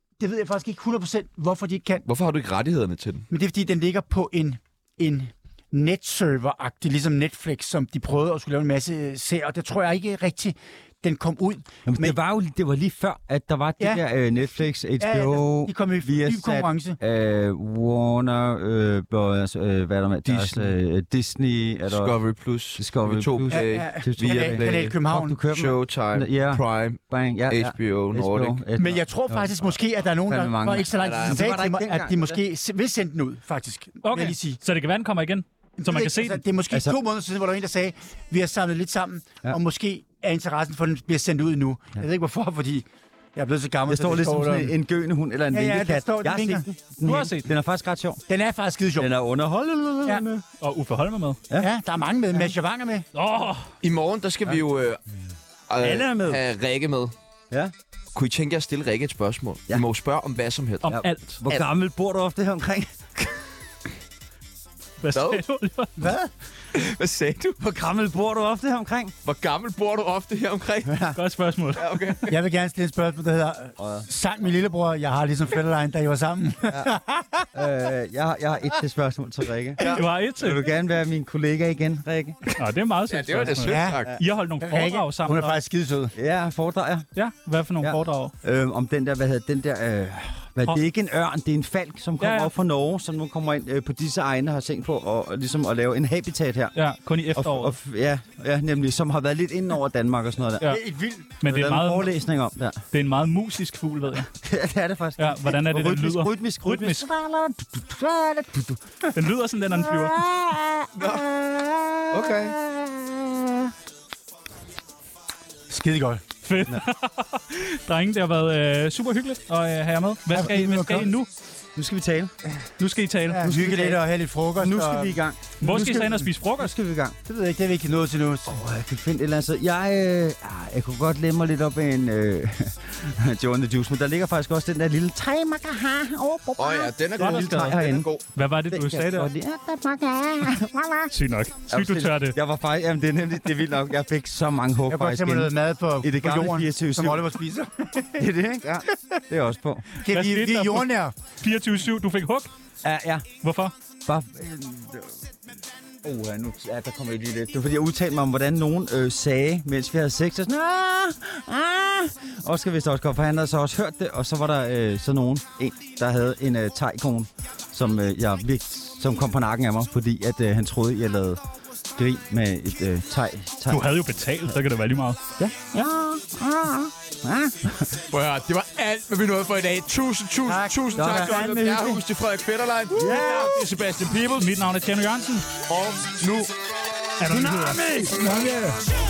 det ved jeg faktisk ikke 100% hvorfor de ikke kan. Hvorfor har du ikke rettighederne til den? Men det er fordi, den ligger på en, en netserver-agtig, ligesom Netflix, som de prøvede at skulle lave en masse serier. Og det tror jeg ikke rigtigt, den kom ud. Jamen, Men- det, var jo, det var lige før, at der var det Ja. der øh, Netflix, HBO, Ja, ja, de kom i Viasat, dyb konkurrence. Øh, Warner, øh, Brothers, øh, hvad er der med? Disney. Deres, øh, Disney. Er der, Discovery Plus, Discovery TV2 Plus. Play, Ja, ja. Disney. Via Kanal, Play. Kanal København. Fuck, du kører Show. Showtime, Ja. Prime, Bang, ja, ja. HBO Nordic. HBO. Men jeg tror faktisk måske, at der er nogen, Fandme der mange. var ikke så langt Ja, der er- siden Det sagde var der til mig, ikke at de dengang, måske se- vil sende den ud, faktisk. vil Okay. Jeg lige sige. Så det kan være, den kommer igen. Så man kan se altså, den. Det er måske Altså- altså... to måneder siden, hvor der var en, der sagde, vi har samlet lidt sammen, Ja. ja. og måske er interessen for, at den bliver sendt ud nu. Ja. Jeg ved ikke hvorfor, fordi jeg er blevet så gammel. Jeg så står det lidt som der. sådan en gøende hund eller en Ja, ja, der vinkekat. står- den jeg har vinker. set den. den. Du har her. set den. Den er faktisk ret sjov. Den er faktisk skide sjov. Den er underholdende. Ja. Og Uffe Holm er med. Ja. ja, der er mange med. Mads Javanger med. Åh, oh, I morgen, der skal vi jo øh, Alle er med. have Rikke med. Ja. Kunne I tænke jer at stille Rikke et spørgsmål? Ja. Ja. I må jo spørge om hvad som helst. om Ja. alt. Hvor Alt. gammel bor du ofte her omkring? Hvad sagde du? Hvad sagde du? Hvor gammel bor du ofte her omkring? Hvor gammel bor du ofte her omkring? Godt spørgsmål. Ja, okay. Jeg vil gerne stille et spørgsmål, der hedder, sang min lillebror, jeg har ligesom Fetterlein, da I var sammen. øh, jeg, har- jeg har et til spørgsmål til Rikke. Du har et til. Vil du gerne være min kollega igen, Rikke? Nå, det er meget sødt. Ja, det var det spørgsmål. sødt, Ja. tak. I har holdt nogle foredrag sammen. hun er og- faktisk skide sød. Ja, foredrager. Ja, hvad for nogle Ja. foredrag? Øh, om den der, hvad hedder den der... Øh, hvad, det er ikke en ørn, det er en falk, som kommer ja, Ja, ja. ja. op fra Norge, som nu kommer ind øh, på disse egne og har tænkt på og, og, ligesom at lave en habitat her. Ja, kun i Og, efteråret. og, ja, ja, nemlig, som har været lidt ind over Danmark og sådan noget der. Ja. Ja. Et vildt Men det er, en meget, forelæsning om der. det er en meget musisk fugl, ved jeg. ja, det er det faktisk. Ja, hvordan er det, Og den lyder? rytmisk, rytmisk. Rytmisk. Den lyder sådan, den, når den flyver. Okay. skide godt. Fedt. Drenge, det har været øh, super hyggeligt at øh, have jer med. Hvad skal, I, hvad skal I nu? Nu skal vi tale. Nu skal I tale. Ja, hygge lidt og have lidt frokost. Nu skal og- vi i gang. Hvor nu skal I skal så hen vi- og spise Nu frokost? skal vi i gang. Det ved jeg ikke, det er vi ikke nået til nu. Åh, jeg kan finde et eller andet sted. Jeg, øh, ah, jeg kunne godt læmme mig lidt op af en øh, Joe and the Juice, men der ligger faktisk også den der lille Thai Makaha. Åh, Åh ja, den er Godt god. at skade. Den herinde. er god. Hvad var det, du sagde der? Sygt nok. Sygt, du tør det. Jeg var faktisk, jamen det er nemlig, det er vildt nok. Jeg fik så mange håb Jeg kunne godt faktisk. tænke mig noget inden. mad på, I det på gamle jorden, 24/7. som Oliver spiser. Det er det, ikke? Ja, det er også på. Det er, Hvad vi, skete vi der er på- jordnære. 24-7, du fik hug. Ja, ja. Hvorfor? Bare... Oh, nu, ja, der kommer jeg lige lidt. Det var fordi, jeg udtalte mig om, hvordan nogen øh, sagde, mens vi havde sex, og sådan, ah, ah. Oscar vidste også godt, for han havde så også hørt det, og så var der øh, så nogen, en, der havde en øh, tegkone, som, øh, jeg virkelig, som kom på nakken af mig, fordi at, øh, han troede, jeg lavede grin med et øh, teg. teg. Du havde jo betalt, så kan det være lige meget. Ja. ja. Ah, ah. Prøv at høre, det var alt, hvad vi nåede for i dag. Tusind, tusind, Tak. tusind Det var tak, fandme Oliver hyggeligt. Bjerrehus til Frederik Fetterlein. Mit navn er Sebastian Peebles. Mit navn er Tjerno Jørgensen. Og nu Er der nyheder?